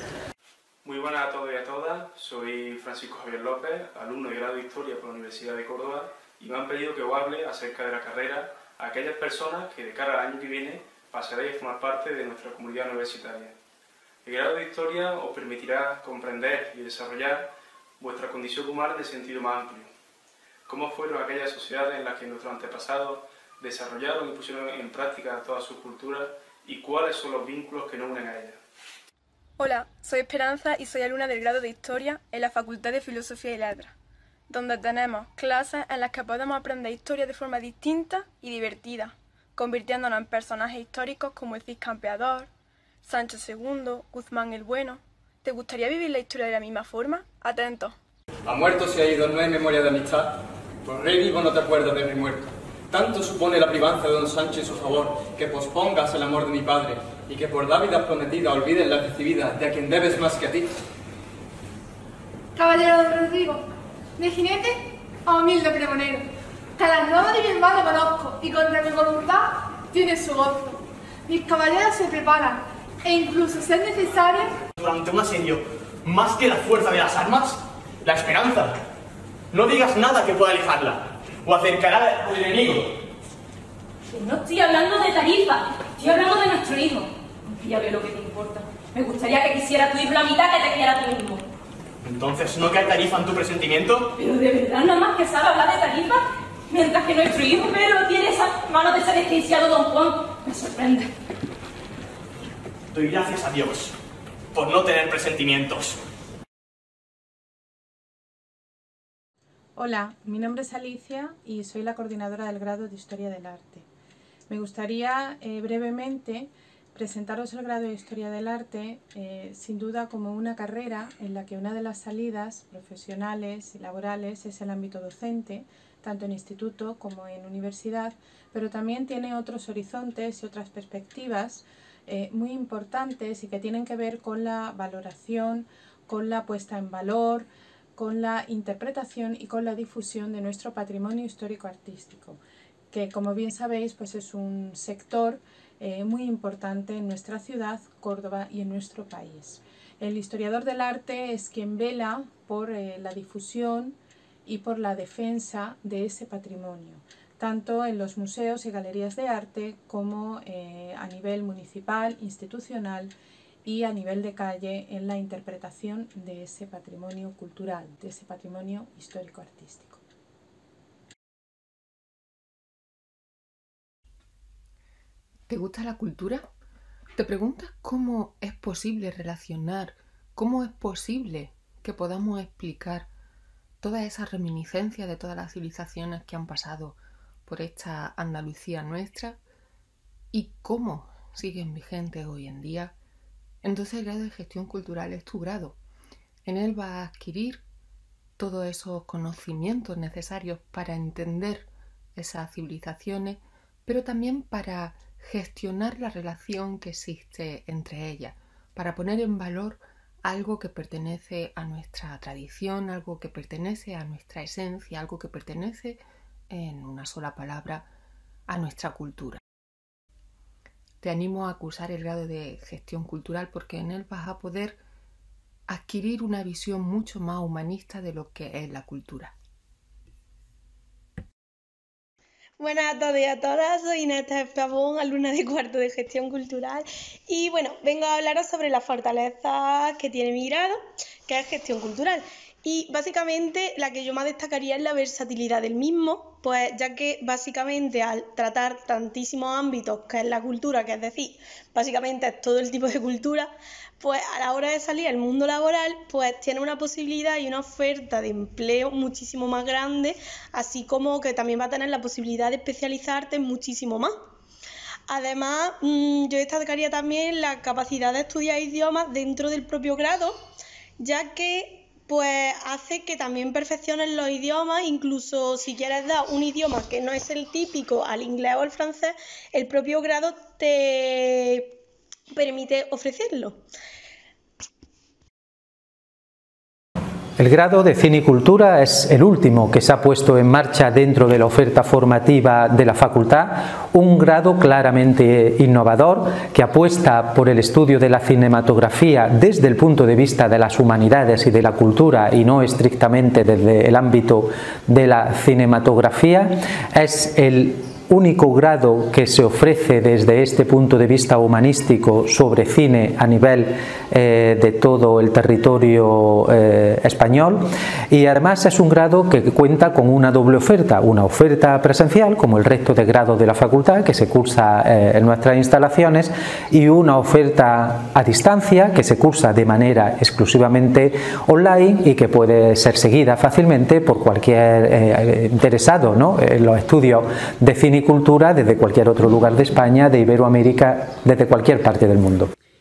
Muy buenas a todos y a todas, soy Francisco Javier López, alumno de grado de Historia por la Universidad de Córdoba y me han pedido que os hable acerca de la carrera a aquellas personas que de cara al año que viene pasaréis a formar parte de nuestra comunidad universitaria. El grado de Historia os permitirá comprender y desarrollar vuestra condición humana de sentido más amplio. Cómo fueron aquellas sociedades en las que nuestros antepasados desarrollaron y pusieron en práctica todas sus culturas y cuáles son los vínculos que nos unen a ellas. Hola, soy Esperanza y soy alumna del grado de Historia en la Facultad de Filosofía y Letras donde tenemos clases en las que podemos aprender historia de forma distinta y divertida, convirtiéndonos en personajes históricos como el Cid Campeador, Sancho II, Guzmán el Bueno. ¿Te gustaría vivir la historia de la misma forma? Atento. A muerto se ha ido, no hay memoria de amistad. Por rey vivo no te acuerdas de mi muerto. Tanto supone la privanza de don Sancho y su favor, que pospongas el amor de mi padre, y que por Dávida prometida olvides la recibida de a quien debes más que a ti. Caballero Rodrigo, de jinete a humilde pregonero. Cada nuevo de mi hermano conozco y contra mi voluntad tiene su gozo. Mis caballeros se preparan e incluso si es necesario... Durante un asedio, más que la fuerza de las armas, la esperanza. No digas nada que pueda alejarla o acercará al enemigo. no estoy hablando de Tarifa, estoy hablando de nuestro hijo. Ya veo lo que te importa. Me gustaría que quisiera tu hijo la mitad que te quiera a tú mismo. Entonces, ¿no cae tarifa en tu presentimiento? Pero de verdad, nada más que sabe hablar de tarifa, mientras que nuestro hijo Pedro tiene esas manos de ser desquiciado don Juan. Me sorprende. Doy gracias a Dios por no tener presentimientos. Hola, mi nombre es Alicia y soy la coordinadora del grado de Historia del Arte. Me gustaría eh, brevemente presentaros el grado de Historia del Arte eh, sin duda como una carrera en la que una de las salidas profesionales y laborales es el ámbito docente, tanto en instituto como en universidad, pero también tiene otros horizontes y otras perspectivas eh, muy importantes y que tienen que ver con la valoración, con la puesta en valor, con la interpretación y con la difusión de nuestro patrimonio histórico artístico, que como bien sabéis pues es un sector eh, muy importante en nuestra ciudad, Córdoba y en nuestro país. El historiador del arte es quien vela por eh, la difusión y por la defensa de ese patrimonio, tanto en los museos y galerías de arte como eh, a nivel municipal, institucional y a nivel de calle en la interpretación de ese patrimonio cultural, de ese patrimonio histórico-artístico. ¿Te gusta la cultura? ¿Te preguntas cómo es posible relacionar, cómo es posible que podamos explicar todas esas reminiscencias de todas las civilizaciones que han pasado por esta Andalucía nuestra y cómo siguen vigentes hoy en día? Entonces el grado de gestión cultural es tu grado. En él vas a adquirir todos esos conocimientos necesarios para entender esas civilizaciones, pero también para gestionar la relación que existe entre ellas, para poner en valor algo que pertenece a nuestra tradición, algo que pertenece a nuestra esencia, algo que pertenece, en una sola palabra, a nuestra cultura. Te animo a acusar el grado de gestión cultural porque en él vas a poder adquirir una visión mucho más humanista de lo que es la cultura. Buenas y a todas, soy Inés Pavón, alumna de cuarto de gestión cultural y bueno, vengo a hablaros sobre la fortaleza que tiene mi grado, que es gestión cultural. Y básicamente la que yo más destacaría es la versatilidad del mismo, pues ya que básicamente al tratar tantísimos ámbitos que es la cultura, que es decir, básicamente es todo el tipo de cultura, pues a la hora de salir al mundo laboral, pues tiene una posibilidad y una oferta de empleo muchísimo más grande, así como que también va a tener la posibilidad de especializarte muchísimo más. Además, mm, yo destacaría también la capacidad de estudiar idiomas dentro del propio grado, ya que pues hace que también perfecciones los idiomas, incluso si quieres dar un idioma que no es el típico al inglés o al francés, el propio grado te permite ofrecerlo. El grado de Cine y Cultura es el último que se ha puesto en marcha dentro de la oferta formativa de la facultad, un grado claramente innovador que apuesta por el estudio de la cinematografía desde el punto de vista de las humanidades y de la cultura y no estrictamente desde el ámbito de la cinematografía. Es el único grado que se ofrece desde este punto de vista humanístico sobre cine a nivel eh, de todo el territorio eh, español y además es un grado que cuenta con una doble oferta, una oferta presencial como el resto de grados de la facultad que se cursa eh, en nuestras instalaciones y una oferta a distancia que se cursa de manera exclusivamente online y que puede ser seguida fácilmente por cualquier interesado ¿no? en los estudios de cine y cultura desde cualquier otro lugar de España, de Iberoamérica, desde cualquier parte del mundo.